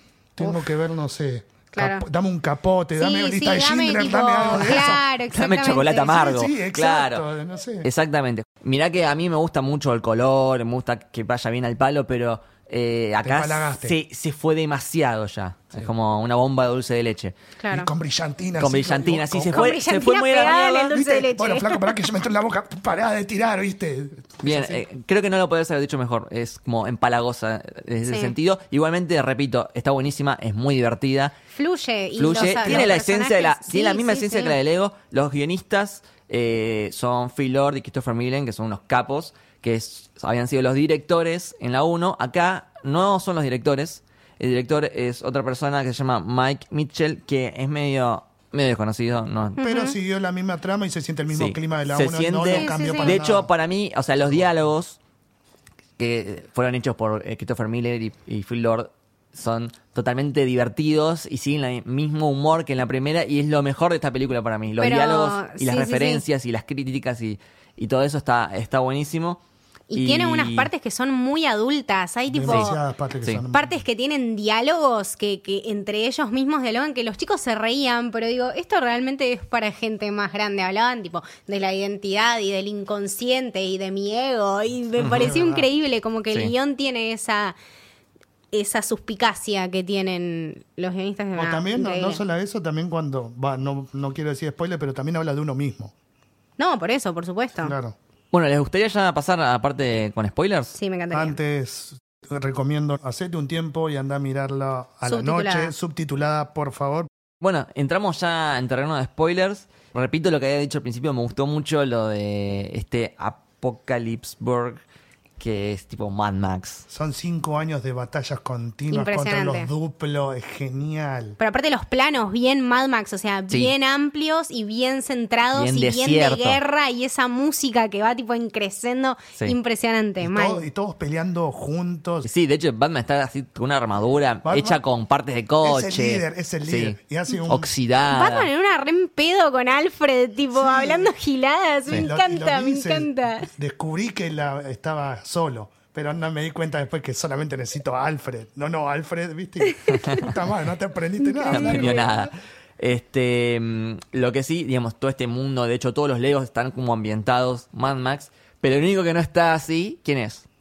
tengo que ver, no sé, Claro. capo- dame un capote, dame sí, sí, lista de dame, Schindler, tipo, dame algo de claro, Dame exactamente. chocolate amargo. Sí, sí, exacto, claro. no sé. Exactamente. Mirá que a mí me gusta mucho el color, me gusta que vaya bien al palo, pero eh, acá empalagaste. se, se fue demasiado ya. Es como una bomba de dulce de leche. eso. Claro. Y con brillantina. Con así, brillantina, sí, con- se con- fue, se brillantina fue muy a la pegada en mierda. el dulce ¿viste? de leche. Bueno, flaco, pará que yo me entro en la boca, pará de tirar, ¿viste? Bien, Sí, sí. eh, creo que no lo podrías haber dicho mejor. Es como empalagosa en ese Sí. sentido. Igualmente, repito, está buenísima, es muy divertida. Fluye. Y fluye. los- tiene los la esencia de la, personajes- tiene la sí, misma sí, esencia sí. que la de Lego. Los guionistas eh, son Phil Lord y Christopher Millen, que son unos capos, que es- habían sido los directores en la 1. Acá no son los directores. El director es otra persona que se llama Mike Mitchell, que es medio, medio desconocido. No, Pero siguió la misma trama y se siente el mismo Sí. clima de la Se 1, no siente- lo Sí, cambió sí, para de nada. hecho, para mí, o sea, los diálogos que fueron hechos por eh, Christopher Miller y, y Phil Lord son totalmente divertidos y siguen el mismo humor que en la primera y es lo mejor de esta película para mí. Los Pero, diálogos y las sí, sí, sí. referencias y las críticas y, y todo eso está, está buenísimo. Y, tiene unas partes que son muy adultas. Hay tipo Demasiadas partes que Sí. son- partes que tienen diálogos que, que entre ellos mismos dialogan, que los chicos se reían, pero digo, esto realmente es para gente más grande. Hablaban tipo de la identidad y del inconsciente y de mi ego. Y me pareció increíble, como que Sí. el guión tiene esa esa suspicacia que tienen los guionistas de O también, no, no Ah, increíble. solo eso, también cuando, va, no, no quiero decir spoiler, pero también habla de uno mismo. No, por eso, por supuesto. Claro. Bueno, ¿les gustaría ya pasar aparte con spoilers? Sí, me encantaría. Ah, Antes recomiendo hacerte un tiempo y anda a mirarla a la Subtitulada. noche, subtitulada, por favor. Bueno, entramos ya en terreno de spoilers. Repito lo que había dicho al principio, me gustó mucho lo de este Apocalypseburg, que es tipo Mad Max. Son cinco años de batallas continuas contra Impresionante. los duplos, es genial. Pero aparte los planos bien Mad Max, o sea, Sí. bien amplios y bien centrados Bien y desierto. bien de guerra y esa música que va tipo en creciendo, Sí. impresionante, Y, mal. todo- y todos peleando juntos. Sí, de hecho Batman está así con una armadura Batman hecha con partes de coche. Es el líder, es el líder. Y hace un- Oxidada. Batman en una re en pedo con Alfred, tipo Sí. hablando giladas, me Y lo- y encanta, lo me dice, encanta. Descubrí que la, estaba solo. Pero no me di cuenta después que solamente necesito a Alfred. No, no, Alfred, ¿viste? Puta madre, no te aprendiste nada. no aprendió Increíble. nada. Este, mm, lo que sí, digamos, todo este mundo, de hecho todos los Legos están como ambientados Mad Max, pero el único que no está así, ¿quién es?